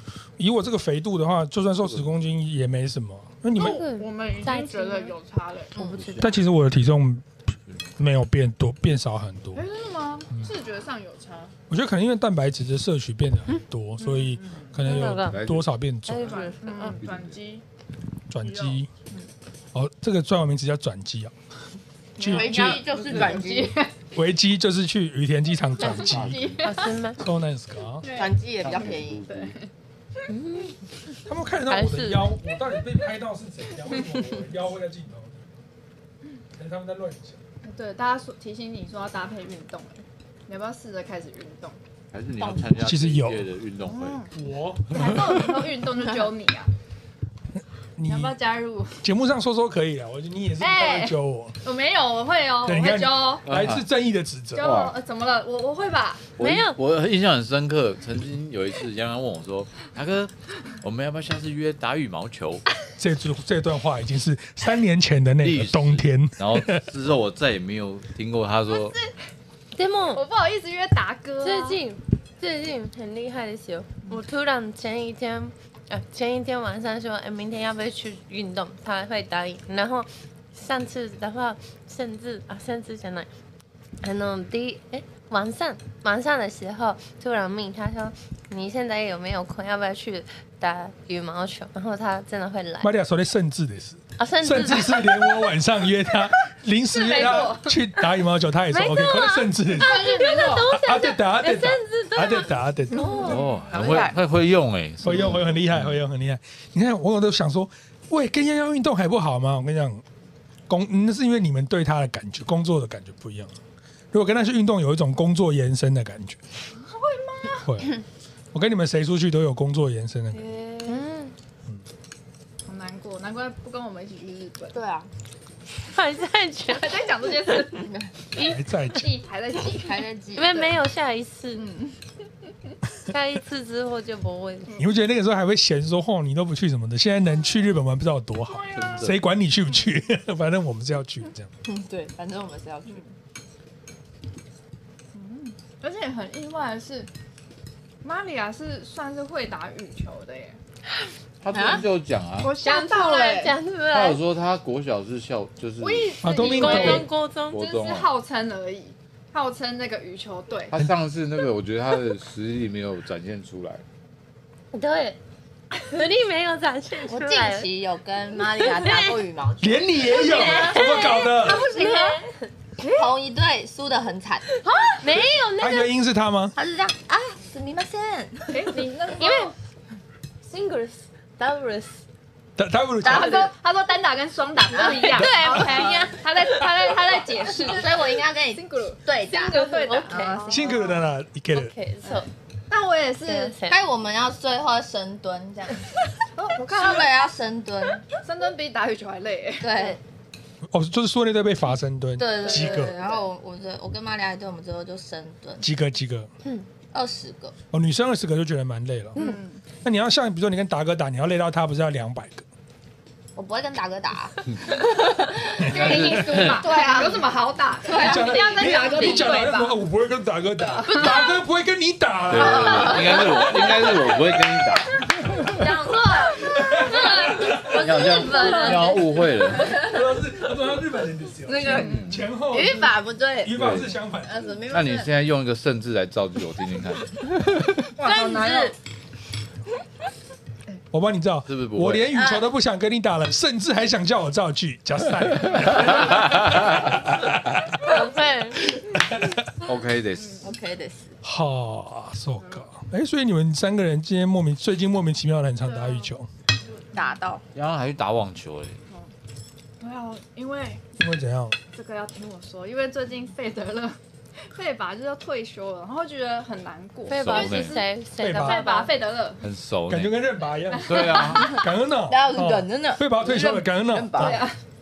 以我这个肥度的话，就算瘦十公斤也没什么。那你那哦们，我我们已经觉得有差嘞、嗯我不嗯知道。但其实我的体重没有变多，变少很多哎、。真的吗？嗯视觉上有差，我觉得可能因为蛋白质的摄取变得很多，所以可能嗯真的有吗多少变重哎转嗯嗯转机，转肌。嗯哦，这个专有名词叫转肌啊，去危去机就是转机，维基就是去羽田机场转机。好吃 吗？ So nice 啊！转机也比较便宜。对，他们看得到我的腰，我到底被拍到是怎样？为什么我的腰会在镜头里？可能他们在乱想。对，大家说提醒你说要搭配运动、哎，你要不要试着开始运动？还是你要参加其实有这一届的运动会，我还是我以后运动就揪你啊？你 你要不要加入？节目上说说可以啊了，我觉得你也是不哎太会揪我，我没有，我会哦，我对啊你看会揪哦，来自正义的指责揪。哦、呃怎么了？我我会吧？我没有我印象很深刻，曾经有一次，江江问我说：“ 达哥，我们要不要下次约打羽 毛球这句这段话已经是三年前的那历个史冬天，？”然后之后我再也没有听过他哦 说对梦。我不好意思约达哥、啊，最近最近很厉害的时候，我突然前一天，呃，前一天晚上说，哎、明天要不要去运动？他会答应。然后上次的话，甚至啊，甚至讲来，可能第一，哎、晚上晚上的时候突然命他说，你现在有没有空？要不要去打羽毛球？然后他真的会来玛利亚说的甚至的是，啊，甚至甚 至是连我晚上约他，临时约他去打羽毛球，他也说没错 OK，啊可能甚至的是，真的都啊对打啊对打甚至都啊对打啊对打，哦，很很会厉害会会用哎，会用会用很厉害，会用很厉害。你看我都想说，喂，跟幺幺运动还不好吗？我跟你讲，工嗯那是因为你们对他的感觉，工作的感觉不一样。如果跟他去运动，有一种工作延伸的感觉，会吗？会。我跟你们谁出去都有工作延伸的感觉。嗯，好难过，难怪不跟我们一起去日本，对啊，还在讲，还在讲这些事，还在讲记还在记，还在记因。为没有下一次，嗯，下一次之后就不会。你不觉得那个时候还会嫌说，哦，你都不去什么的？现在能去日本玩，不知道有多好，谁管你去不去？ 反正我们是要去，这样嗯，对，反正我们是要去。嗯而且很意外的是，玛利亚是算是会打羽球的耶，他之前就有讲啊，我讲想出到了来，耶，讲出他来有。说他国小是校就是我一直啊都以另高外中，为高中，国就是中啊。号称而已，号称那个羽球队，他上次那个，我觉得他的实力没有展现出 来，对，实力没有展现出我来近。期有跟玛利亚打过羽毛球，连你也有，怎么搞的？不行啊，同一队输得很惨，没有那啊，个原因是他吗？他是这样啊，死迷马线，哎，你那个时候因为 singles doubles 他他不如然后他说他说单打跟双打不一 样，对不 OK 一样他在他在他在解释，所以我应该要跟你 single 对打。 single 对打 OK 啊辛苦的啦，一个人。 OK so 但我也是，但我们要最后深蹲这样，哦我输看他了们要深蹲，深蹲比打羽球还累耶，对哦，就是说那队被罚深蹲，对对几对对对。个，然后我我这我跟玛利亚一队，我们最后就深蹲几个，几个。二十个，哦，女生二十个就觉得蛮累了。嗯，那你要像比如说你跟达哥打，你要累到他不是要两百个？我不会跟达哥打啊，因为你输嘛，对啊有什么好打？对啊一定要跟打哥你比你讲的对那么哦吧？我不会跟达哥打，达哥不会跟你打啊对对啊啦。对，应该是我，应该是我不会跟你打，讲错了，你好像日本人你好像误会了，我都是我都是日本人的时候，那个前后语法不对，语法是相反的。呃，死迷马那你现线，在用一个甚至来造句，我听听 看，哇好难哦，我帮你造，是不是不会我连羽球都不想跟你打了，甚至还想叫我造句，加赛。 对， OK 的， OK 的是，好，受够。哎，所以你们三个人今天莫名最近莫名其妙的很常打羽球，打到然后还去打网球欸嘞，没有，啊因为因为怎样？这个要听我说，因为最近费德勒 费吧就是要退休了，然后觉得很难过。费费吧熟是呢谁谁的费吧爸吧爸？费德勒，很熟呢感觉。跟认拔一 样，对啊，感恩呢，大家有梗真的被拔退休了，认感恩哦认呢，拔对啊，